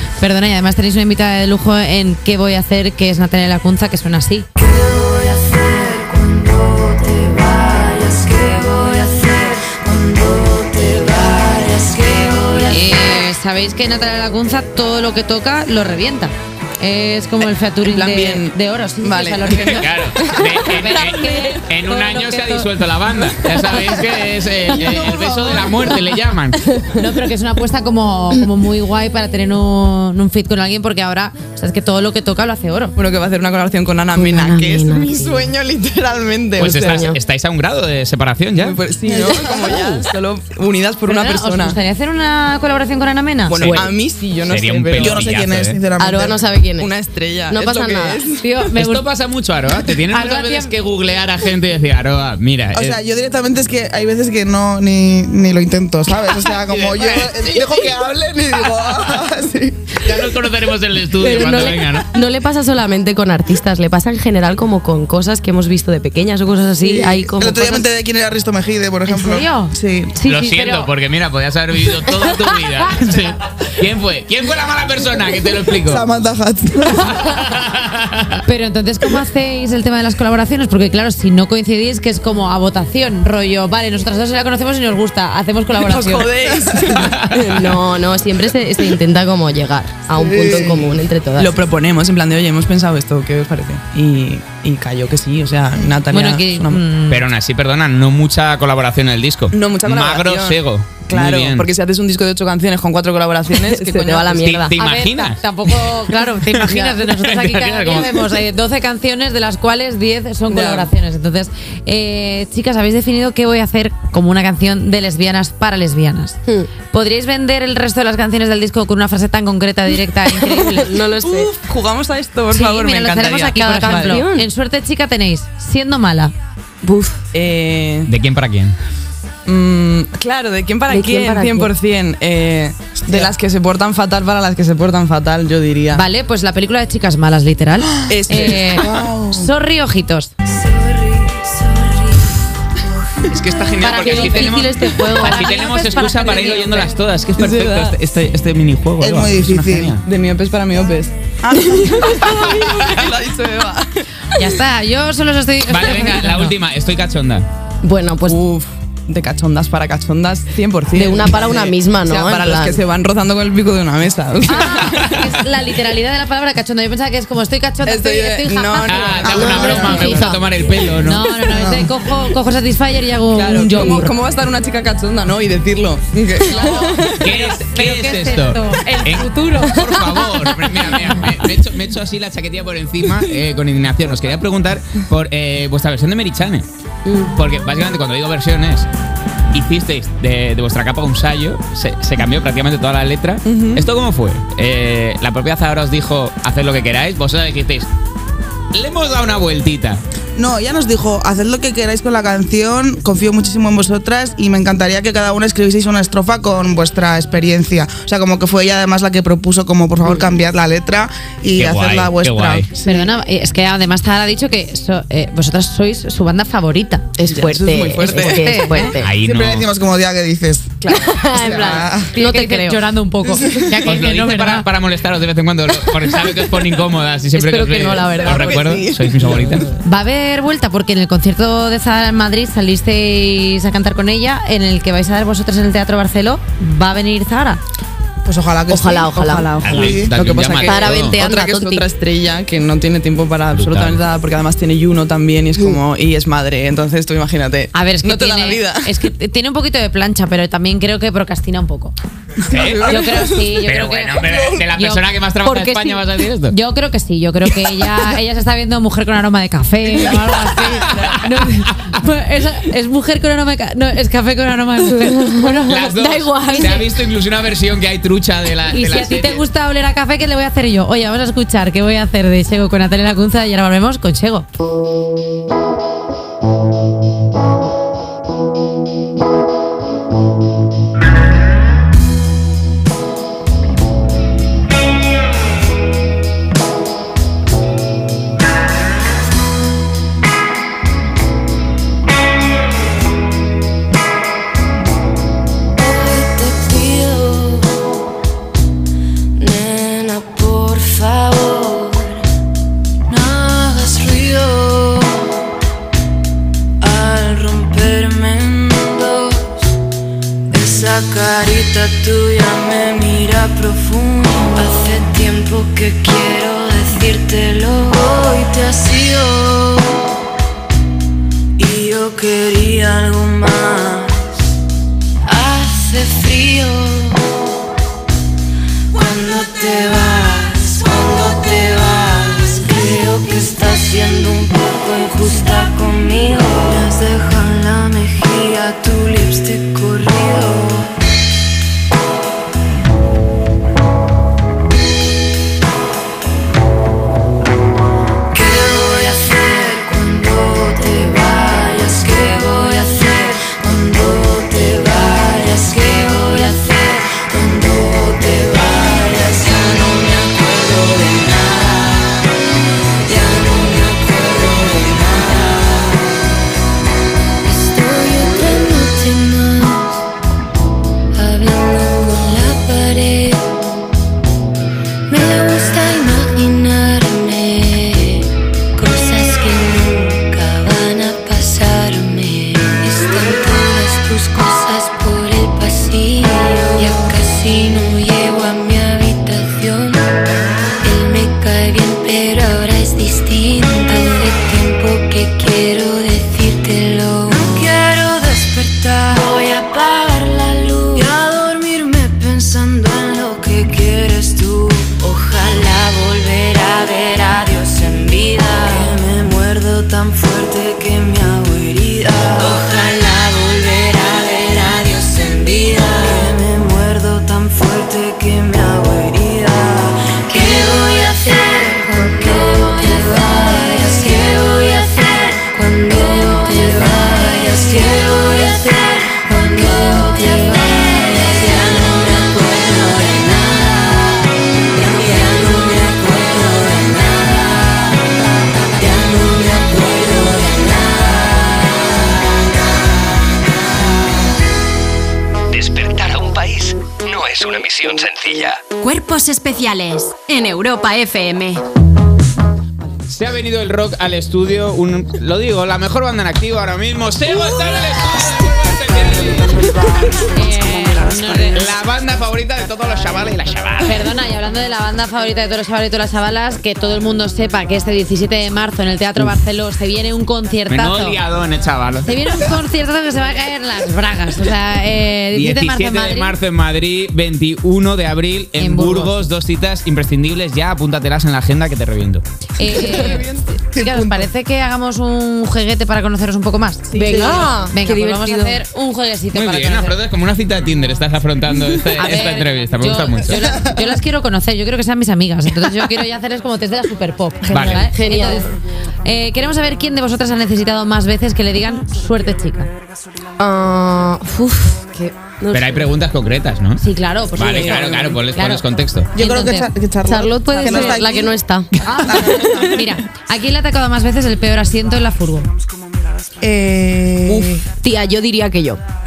Perdona, y además tenéis una invitada de lujo en ¿Qué voy a hacer? que es Natalia Lacunza, que suena así. Eh, Sabéis que Natalia Lacunza todo lo que toca lo revienta. Es como el featuring plan de, bien. de oro. sí, sí, Vale. o sea, lo revienta. Claro, en, en- en un año se ha disuelto la banda. Ya sabéis que es eh, el, beso de la muerte, le llaman. No, pero que es una apuesta como, como muy guay para tener un, un fit con alguien porque ahora sabes que todo lo que toca lo hace oro. Bueno, que va a hacer una colaboración con Ana Mena, Ana que es Mena, mi sí. sueño literalmente. Pues o sea, estás- estáis a un grado de separación ya. Pues sí, ¿no? Como ya, solo unidas por una Perdona, ¿Os persona. gustaría hacer una colaboración con Ana Mena? Bueno, Bueno, a mí sí, yo no sería sé, un pero Yo no sé quién es, Pillazo, ¿eh? sinceramente. Aroa no sabe quién es. una estrella. No ¿es pasa lo que nada. es? Tío, me Esto gusta- pasa mucho, Aroa. Te tienes Aroa muchas veces tiene- que googlear a gente y decir, Aroa, mira. O sea, eh, yo directamente es que hay veces que no ni, ni lo intento, ¿sabes? O sea, como yo eh, dejo que hablen y digo, ah, sí. ya nos conoceremos en el estudio Pero cuando no, venga, ¿no? le, no le pasa solamente con artistas, le pasa en general como con cosas que hemos visto de pequeñas o cosas así. Hay como El otro día me cosas- enteré de quién era Risto Mejide, por ejemplo. serio? Sí. Sí, Lo sí, siento, pero- porque mira, podías haber vivido toda tu vida. Sí. ¿Quién fue? ¿Quién fue la mala persona? Que te lo explico. Samantha Hudson. Pero entonces, ¿cómo hacéis el tema de las colaboraciones? Porque claro, si no coincidís, que es como a votación, rollo, vale, nosotras dos la conocemos y nos gusta, hacemos Os colaboración. jodéis. No, no, siempre se, se intenta como llegar a un punto en común entre todas. Lo proponemos, en plan de, oye, hemos pensado esto, ¿qué os parece? Y, y cayó que sí, o sea, Natalia... Bueno, que es una- mm, Pero aún así, perdona, no mucha colaboración en el disco. No, mucha colaboración. Magro sego. Claro, Muy bien. porque si haces un disco de ocho canciones con cuatro colaboraciones, ¿qué Se coño te va la haces? ¿Te- mierda. ¿Te a ver, imaginas? ta- tampoco, claro, te imaginas de nosotros aquí Te cada imaginas día cómo- vemos eh, 12 canciones de las cuales 10 son Ya. colaboraciones. Entonces, eh, chicas, habéis definido qué voy a hacer como una canción de lesbianas para lesbianas. Hmm. ¿Podríais vender el resto de las canciones del disco con una frase tan concreta, directa, e increíble? no lo sé. Uf, jugamos a esto, por sí, favor, mira, me lo tenemos encantaría. aquí, por Cada ejemplo. canción. En Suerte Chica tenéis Siendo Mala. Buf. Eh, ¿De quién para quién? Mm, claro, ¿de quién para ¿De quién quién? para 100%. eh, de las que se portan fatal para las que se portan fatal, yo diría. Ah. Vale, Este. pues la película de Chicas Malas, literal. Es- Eh, Sorry, ojitos. Sorry, que está genial Para porque mí así es difícil tenemos, este juego. así Para tenemos mí es para excusa para ir gente oyéndolas todas, que es Es perfecto verdad. este, este, este minijuego. Es Eva, muy una difícil. genia. De miopes para miopes. Ah, Lo ha dicho Eva. Ya está, yo solo os estoy. Vale, venga, la última, estoy cachonda. Bueno, pues Uf, de cachondas para cachondas, 100%. De una para una misma, ¿no? O sea, En para los plan. que se van rozando con el pico de una mesa. Ah, es la literalidad de la palabra cachonda. Yo pensaba que es como estoy cachonda, estoy, Estoy de- estoy no, jajando. Ah, te hago una Ah, broma, me gusta precisa. tomar el pelo, ¿no? No, no, no, es de cojo, cojo Satisfyer y hago Claro, un ¿cómo, yogur. cómo va a estar una chica cachonda, no? Y decirlo. Que- ¿Qué es, qué pero es ¿qué es esto? esto? El Eh, futuro. Por favor, mira, mira, me, me echo, me echo así la chaquetilla por encima eh, con indignación. Os quería preguntar por eh, vuestra versión de Merichane. Porque básicamente cuando digo versiones, hicisteis de, de vuestra capa un sayo, se, se cambió prácticamente toda la letra. ¿Esto cómo fue? Eh, la propia Zahara os dijo, haced lo que queráis, vosotros dijisteis, le hemos dado una vueltita. No, ya nos dijo, haced lo que queráis con la canción, confío muchísimo en vosotras y me encantaría que cada una escribieseis una estrofa con vuestra experiencia. O sea, como que fue ella además la que propuso como por favor cambiar la letra y Qué guay, hacerla qué vuestra. guay. Perdona, eh, es que además Zara ha dicho que so- eh, vosotras sois su banda favorita. es Ya, fuerte. eso es muy fuerte. es que es Eh, fuerte. Ahí Siempre no. le decimos como día que dices. en Ah. plan, no te creo. Llorando un poco. Ya que, Os lo que no, dice para, ¿verdad? para molestaros de vez en cuando, lo- porque sabe que os pone incómodas y siempre Espero os que veo- no, la verdad. Os Claro que recuerdo, sí. sois mis favoritas. Va a haber vuelta porque en el concierto de Zara en Madrid salisteis a cantar con ella, en el que vais a dar vosotros en el Teatro Barceló, va a venir Zara. Pues ojalá que Ojalá, sí, ojalá. Sí. Dale, Lo que un pasa llamado. que Para vente- Anda, otra que es tonti. otra estrella que no tiene tiempo para absolutamente nada porque además tiene Juno también y es como y es madre, entonces tú imagínate. A ver, es que, no te tiene, da la vida. es que t- tiene un poquito de plancha, pero también creo que procrastina un poco. ¿Eh? Yo creo sí, yo Pero creo que. bueno, hombre, de la Yo- persona que más trabaja en porque España sí. vas a decir esto. Yo creo que sí, yo creo que ella, ella se está viendo mujer con aroma de café o algo así. No, bueno, es, es mujer con aroma de café. No, es café con aroma de mujer. Bueno, Las dos. da igual. Se ha visto incluso una versión que hay trucha de la. Y de si la a ti te serie. gusta oler a café, ¿qué le voy a hacer yo? Oye, vamos a escuchar qué voy a hacer de Chego con Natalia Lacunza y ahora volvemos con Chego. Hoy te pido, nena, por favor, no hagas ruido al romperme en dos. Esa carita tuya me mira profundo. Hace tiempo que quiero decírtelo. Hoy te has ido y yo quería algo más. Hace frío cuando te vas, cuando te vas. Creo que estás siendo un poco injusta conmigo. Me has dejado en la mejilla tu lipstick corrido. ¿Qué voy a hacer cuando te vayas? ¿Qué voy a hacer cuando te vayas? ¿Qué voy a hacer cuando te vayas? Ya no me acuerdo de nada. Ya no me acuerdo de nada. Estoy otra noche más hablando con la pared. Me gusta imaginarme cosas que nunca van a pasarme. Están todas tus cosas por el pasillo. Ya casi no llego a mi habitación. Él me cae bien, pero ahora es distinto. Hace tiempo que quiero decírtelo. No quiero despertar. Voy a apagar la luz y a dormirme pensando en lo que quieres tú. Ojalá volver a ver a Dios en vida. Que me muerdo tan fuerte que me hago herida. Ojalá volver a ver a Dios en vida. Que me muerdo tan fuerte que me hago herida. ¿Qué voy a hacer cuando te vayas? ¿Qué voy a hacer cuando te vayas? ¿Qué voy a hacer cuando te vayas? Ya no me acuerdo de nada. Ya no me acuerdo de nada. Ya no me acuerdo de nada. es una misión sencilla. Cuerpos especiales en Europa FM. Se ha venido el rock al estudio, un- lo digo, la mejor banda en activo ahora mismo. Sebo está en el estudio. Eh, La banda favorita de todos los chavales y las chavalas. Perdona, y hablando de la banda favorita de todos los chavales y todas las chavalas, que todo el mundo sepa que este 17 de marzo en el Teatro Barceló se viene un Menudo conciertazo. liado en el chaval. Se viene un conciertazo que se va a caer las bragas. O sea, eh, 17 de marzo en 17 de Madrid. marzo en Madrid, 21 de abril en, En Burgos. Burgos. dos citas imprescindibles ya, apúntatelas en la agenda que te reviento. Eh, chicas, ¿os parece que hagamos un jueguete para conoceros un poco más? Venga, Venga, qué pues vamos a divertido. hacer un jueguecito Muy para bien, conocer- afrontas como una cita de Tinder, estás afrontando este- A esta ver, entrevista, me yo- gusta mucho. Yo las, yo las quiero conocer, yo quiero que sean mis amigas. Entonces yo quiero ya hacerles como test de la super pop. Vale. ¿vale? Genial. Entonces, eh, queremos saber quién de vosotras ha necesitado más veces que le digan suerte chica. Ah, uf, que. no Pero sé. hay preguntas concretas, ¿no? Sí, claro. por Vale, supuesto. claro, pues claro, ponles, Claro. ponles contexto. Yo creo que, Entonces, ah, Char- que Charlotte, Charlotte puede que no ser está la aquí. que no está. Ah, Mira, ¿a quién le ha atacado más veces el peor asiento en la furgo? Eh, Tía, yo diría que yo.